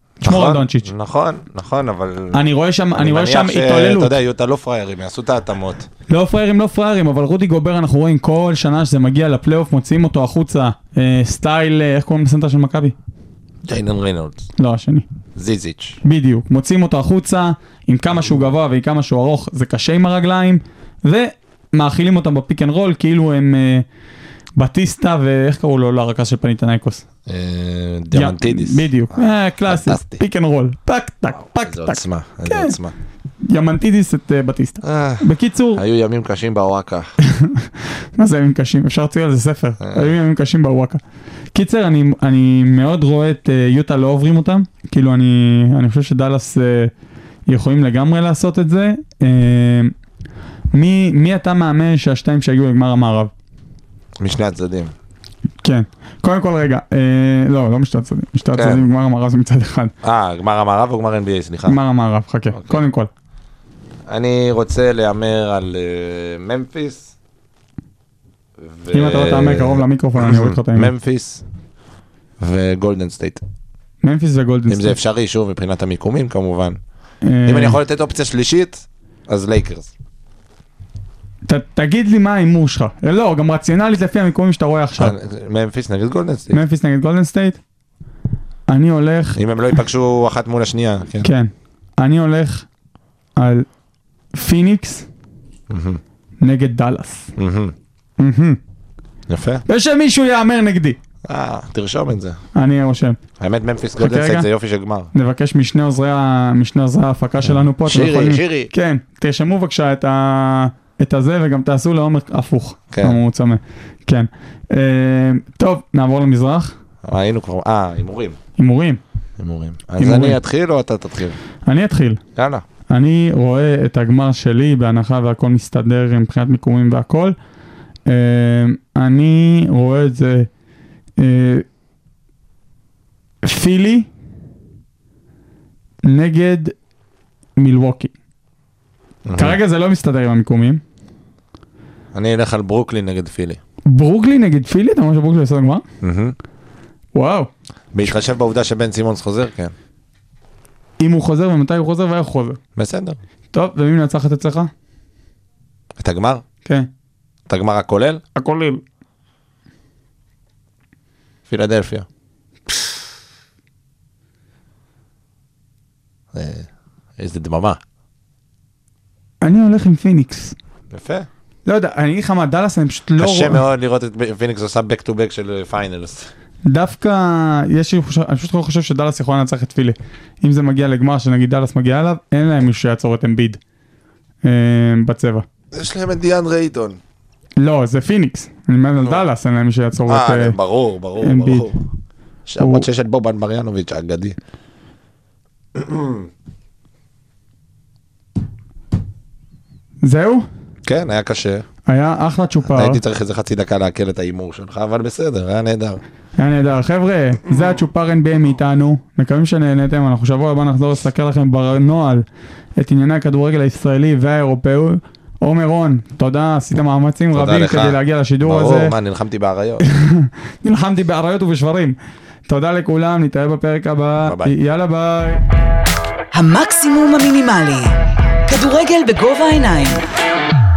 שמור על נכון, דונצ'יץ'. נכון, נכון, אבל... אני רואה שם, אני רואה שם מניח ש- אתה התעוללות, יודע, יוטה לא פראיירים, יעשו את ההתאמות. לא פראיירים לא פראיירים, אבל רודי גובר אנחנו רואים כל שנה שזה מגיע לפלייאוף, מוציאים אותו החוצה, אה, סטייל, אה, איך קוראים לסנטר של מכבי? ג'יינן ריינולדס, לא, השני. זיזיץ'. בדיוק, מוציאים אותו החוצה, עם כמה שהוא גבוה ועם כמה שהוא ארוך, זה קשה עם הרגליים, ומאכילים אותם בפיק אנד רול, כאילו הם אה, בטיסטה ואיך קראו לו לרכז של פניטנייקוס? אה, דיאמנטידיס. בדיוק, אה, קלאסי, פנטסטי. פיק אנד רול, טק טק טק איזה טק, עוצמה, איזה כן. עוצמה. דיאמנטידיס את אה, בטיסטה. אה, בקיצור, היו ימים קשים בוואקה. מה זה ימים קשים? אפשר להוציא על זה ספר, אה. היו ימים קשים בוואקה. קיצר, אני, אני מאוד רואה את אה, יוטה לא עוברים אותם, כאילו אני, אני חושב שדאלאס אה, יכולים לגמרי לעשות את זה. אה, מי, מי אתה מהמר שהשתיים שיגיעו לגמר המערב? משני הצדדים. כן. קודם כל רגע, אה, לא, לא משתי הצדדים, משתי כן. הצדדים, גמר המערב זה מצד אחד. אה, גמר המערב או גמר NBA, סליחה. גמר המערב, חכה, אוקיי. קודם כל. אה, אני רוצה להמר על אה, ממפיס. ו- אם אתה לא תהמר קרוב למיקרופון, אני אוריד לך את האמת. ממפיס וגולדן סטייט. ממפיס וגולדן אם זה סטייט. אפשרי, שוב, מבחינת המיקומים כמובן. אה, אם אני יכול לתת אופציה שלישית, אז לייקרס. ת- תגיד לי מה ההימור שלך. אה, לא, גם רציונלית לפי המיקומים שאתה רואה עכשיו. אה, ממפיס נגד גולדן סטייט. ממפיס נגד גולדן סטייט. אני הולך, אם הם לא ייפגשו אחת מול השנייה, כן. כן, אני הולך על פיניקס נגד דאלאס. מהמם. יפה. ושמישהו יהמר נגדי. אה, תרשום את זה. אני רושם. האמת, ממפיס חכה רגע. גולדנסייד זה יופי של גמר. נבקש משני עוזרי, ה- משני עוזרי ההפקה שלנו פה. אתם שירי, יכולים- שירי. כן, תרשמו בבקשה את, ה... את הזה וגם תעשו לעומק הפוך. כן. כן. הוא צמא. כן. אה, טוב, נעבור למזרח. אבל היינו כבר, אה, הימורים. הימורים. הימורים. אז הימורים. אני אתחיל או אתה תתחיל? אני אתחיל. יאללה. אני רואה את הגמר שלי בהנחה והכל מסתדר מבחינת מיקומים והכל. אה, אני רואה את זה אה, פילי נגד מילווקי. אוקיי. כרגע זה לא מסתדר עם המיקומים. אני אלך על ברוקלין נגד פילי. ברוגלי נגד פילי? אתה אומר שברוגלי עושה גמר? וואו. בהתחשב בעובדה שבן סימונס חוזר, כן. אם הוא חוזר ומתי הוא חוזר ואיך הוא חוזר. בסדר. טוב, ומי מנצחת אצלך? את הגמר? כן. את הגמר הכולל? הכולל. פילדלפיה. אה, איזה דממה. אני הולך עם פיניקס. יפה. לא יודע, אני אגיד לך מה, דאלאס אני פשוט לא קשה רואה. מאוד לראות את פיניקס עושה back to back של אה, פיינלס. דווקא, יש לי חושב, אני פשוט לא חושב שדאלאס יכולה לנצח את פילי. אם זה מגיע לגמר שנגיד דאלאס מגיע אליו, אין להם מישהו שיעצור את אמביד. אה, בצבע. יש להם את דיאן רייטון. לא, זה פיניקס. אני אומר על דאלאס, אין להם מישהו שיעצור את... אה, לא. אה, ברור, ברור, אמביד. ברור. למרות שיש את בובן מריאנוביץ' האגדי. זהו? כן, היה קשה. היה אחלה צ'ופר. הייתי צריך איזה חצי דקה לעכל את ההימור שלך, אבל בסדר, היה נהדר. היה נהדר. חבר'ה, זה הצ'ופר NBA מאיתנו, מקווים שנהנתם, אנחנו שבוע הבא נחזור לסקר לכם בנוהל את ענייני הכדורגל הישראלי והאירופאי. עומר רון, תודה, עשית מאמצים תודה רבים לך. כדי להגיע לשידור הזה. ברור, מה, נלחמתי באריות. נלחמתי באריות ובשברים. תודה לכולם, נתראה בפרק הבא. ביי ביי. יאללה ביי. המקסימום המינימלי. כדורגל בגובה העיניים.